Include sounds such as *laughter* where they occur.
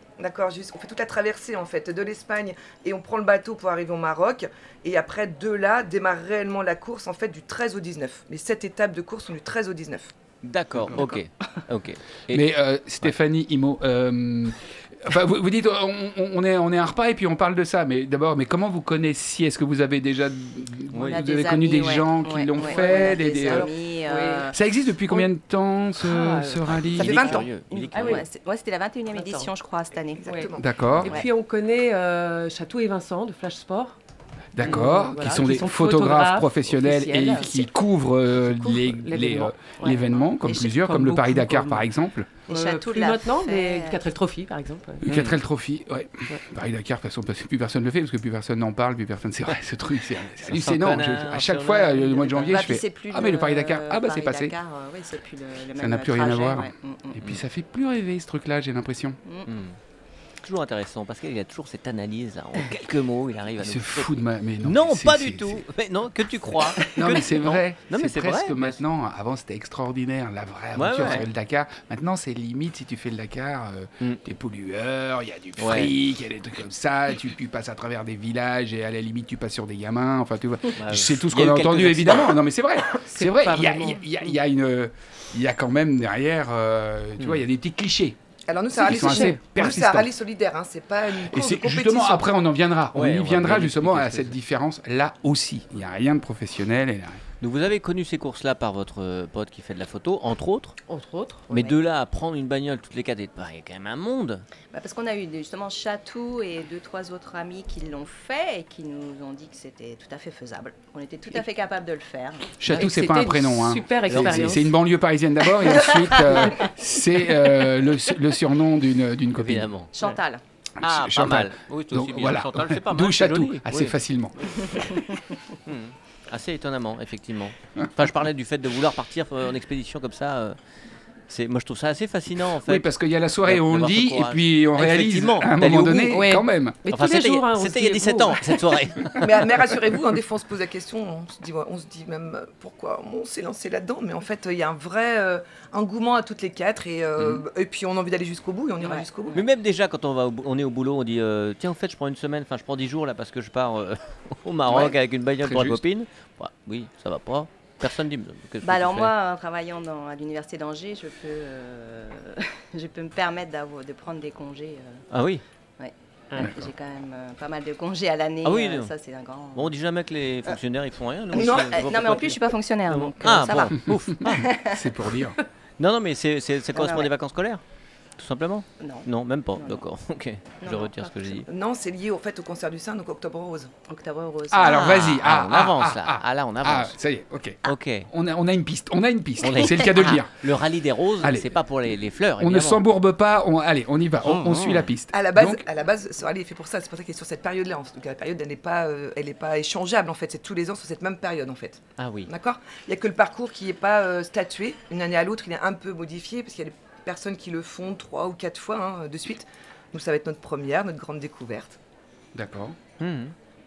D'accord, juste, on fait toute la traversée, en fait, de l'Espagne et on prend le bateau pour arriver au Maroc. Et après, de là, démarre réellement la course, en fait, du 13 au 19. Les sept étapes de course sont du 13 au 19. D'accord, ok. ok. Et- Mais euh, Stéphanie Imo, euh, enfin, vous, vous dites on, on- on est on est un repas et puis on parle de ça. Mais d'abord, mais comment vous connaissiez Est-ce que vous avez déjà vous On a avez connu des gens qui l'ont fait des- euh, des- euh, Ça existe depuis combien de temps ce, Ah, ce rallye ça Il fait est 20 ans. curieux, il est Ah curieux. oui. ouais, c'était la 21e édition, je crois, cette année. Exactement. D'accord, Et Ouais. puis on connaît euh, Chatou et Vincent de Flash Sport. d'accord, Voilà, qui sont qui des sont photographes photographes professionnels et officiels. qui couvrent euh, Qui couvrent les- les, l'événement. euh, Ouais. l'événement, comme Et chez- plusieurs, comme comme, le beaucoup, Paris-Dakar comme- par exemple. Et Euh, Chatou plus l'a maintenant, fait. mais du 4L Trophy par exemple. Le Hmm. 4L Trophy, ouais. Paris-Dakar, de toute façon, parce que plus personne le fait, parce que plus personne n'en parle, plus personne. C'est vrai, *laughs* ce truc, c'est c'est hallucinant. Je- connard, à chaque sur fois, le- euh, le mois de janvier, Bah, je puis fais. c'est plus Ah, mais le Paris-Dakar, ah, bah c'est passé. Paris-Dakar, euh, ouais, c'est plus le- le Ça même n'a plus rien à trajet, voir. ouais. Mm, mm. Et puis ça fait plus rêver ce truc-là, j'ai l'impression. Hmm. Toujours intéressant parce qu'il y a toujours cette analyse là. En *laughs* quelques mots, il arrive à Il nous. se fout de ma. Mais non, Non, mais c'est- pas c'est- du tout. c'est- Mais non, que tu crois. *laughs* Non, Que- mais c'est non. vrai. Non, mais c'est c'est presque vrai. maintenant. Avant, c'était extraordinaire, la vraie Ouais, aventure ouais. sur le Dakar. Maintenant, c'est limite si tu fais le Dakar, euh, Mm. t'es pollueur, il y a du Ouais. fric, il y a des trucs comme ça. Tu, tu passes à travers des villages et à la limite, tu passes sur des gamins. Enfin, tu vois. ouais. C'est tout ce Il y a qu'on a, eu quelques entendu, accidents. évidemment. Non, *laughs* mais c'est vrai. C'est vrai. pas Il y a, vraiment- il y a- il y a une. Il y a quand même derrière, euh, Mm. tu vois, il y a des petits clichés. Alors nous, c'est Ils un rallye sont assez solidaire. Nous, c'est un persistants. rallye solidaire, hein, c'est pas une Et course de c'est compétition. justement après, on en viendra. Ouais, on on y va viendra bien justement expliquer à ce cette que c'est. différence là aussi. Il n'y a rien de professionnel. et- Donc vous avez connu ces courses-là par votre euh, pote qui fait de la photo, entre autres. Entre autres. Mais de là à prendre une bagnole toutes les quatre, et de- bah, il y a quand même un monde. Bah, parce qu'on a eu des- justement Chatou et deux, trois autres amis qui l'ont fait et qui nous ont dit que c'était tout à fait faisable. On était tout à fait capable de le faire. Chatou, Et c'est pas un c'était prénom. Une hein. super C'est- c'est- expérience. C'est une banlieue parisienne d'abord, et ensuite, euh, c'est euh, le, le surnom d'une d'une copine. Évidemment. Chantal. Ah, pas Chantal. mal. Oui, c'est aussi Donc bien. voilà, Chantal, c'est *laughs* pas mal. d'où c'est Chatou, joli. assez Oui. facilement. *laughs* Assez étonnamment, effectivement. Enfin, je parlais du fait de vouloir partir euh, en expédition comme ça. euh, C'est, moi, je trouve ça assez fascinant, en fait. Oui, parce qu'il y a la soirée où on le D'avoir ce dit, et courage. puis on réalise Effectivement, à un d'aller moment au bout. donné, Ouais. quand même. Mais Enfin, tous les c'était, jours, hein, on se c'était il y a dit, 17 oh. ans, cette *laughs* soirée. Mais, mais rassurez-vous, hein, des fois on se pose la question, on se dit, on se dit même euh, pourquoi on s'est lancé là-dedans, mais en fait il y a un vrai euh, engouement à toutes les quatre et, euh, Mm. et puis on a envie d'aller jusqu'au bout et on ira Ouais. jusqu'au bout. Mais même déjà, quand on, va au bou- on est au boulot, on dit euh, Tiens, en fait, je prends une semaine, enfin, je prends 10 jours là parce que je pars euh, *laughs* au Maroc Ouais, avec une bagnole très pour la juste. copine. Bah, oui, ça va pas. Personne dit Mais qu'est-ce que Bah tu alors fais moi, en travaillant dans, à l'université d'Angers, je peux, euh, *laughs* je peux me permettre d'avoir- de prendre des congés. euh. Ah oui Ouais, J'ai quand même euh, pas mal de congés à l'année. Ah oui, euh, non. ça c'est un grand. Bon, on dit jamais que les fonctionnaires ils font rien. nous, on non, sait- euh, on voit non, mais en pourquoi plus je ils- suis pas fonctionnaire, donc euh, Ah, ça va. bon, *laughs* ouf. Ah. C'est pour *laughs* dire. Non, non, mais c'est, c'est, ça Ah, correspond à ouais. des vacances scolaires, tout simplement Non, Non, même pas. Non, non. D'accord, ok. je non, retire pas ce que j'ai dit. Non, c'est lié au fait au concert du sein, donc Octobre Rose. octobre rose. Ah, alors vas-y. Ah, on ah, avance ah, là. ah. Ah là, on Ah, avance. ça y est, ok. Ok. On a, on a une piste, on a une piste. On est- C'est le cas de le Ah, dire. Le rallye des roses, Allez. c'est pas pour les, les fleurs. On ne évidemment. s'embourbe pas, on... allez, on y va, on, on Oh, suit oh. la piste. À la base, Donc, à la base, ce rallye est fait pour ça. C'est pour ça qu'il est sur cette période-là. En tout cas, la période, elle n'est pas, euh, elle n'est pas échangeable en fait. C'est tous les ans sur cette même période en fait. Ah oui. D'accord Il n'y a que le parcours qui n'est pas euh, statué. Une année à l'autre, il est un peu modifié parce qu'il y a des personnes qui le font trois ou quatre fois hein, de suite. Nous, ça va être notre première, notre grande découverte. D'accord. Mhm.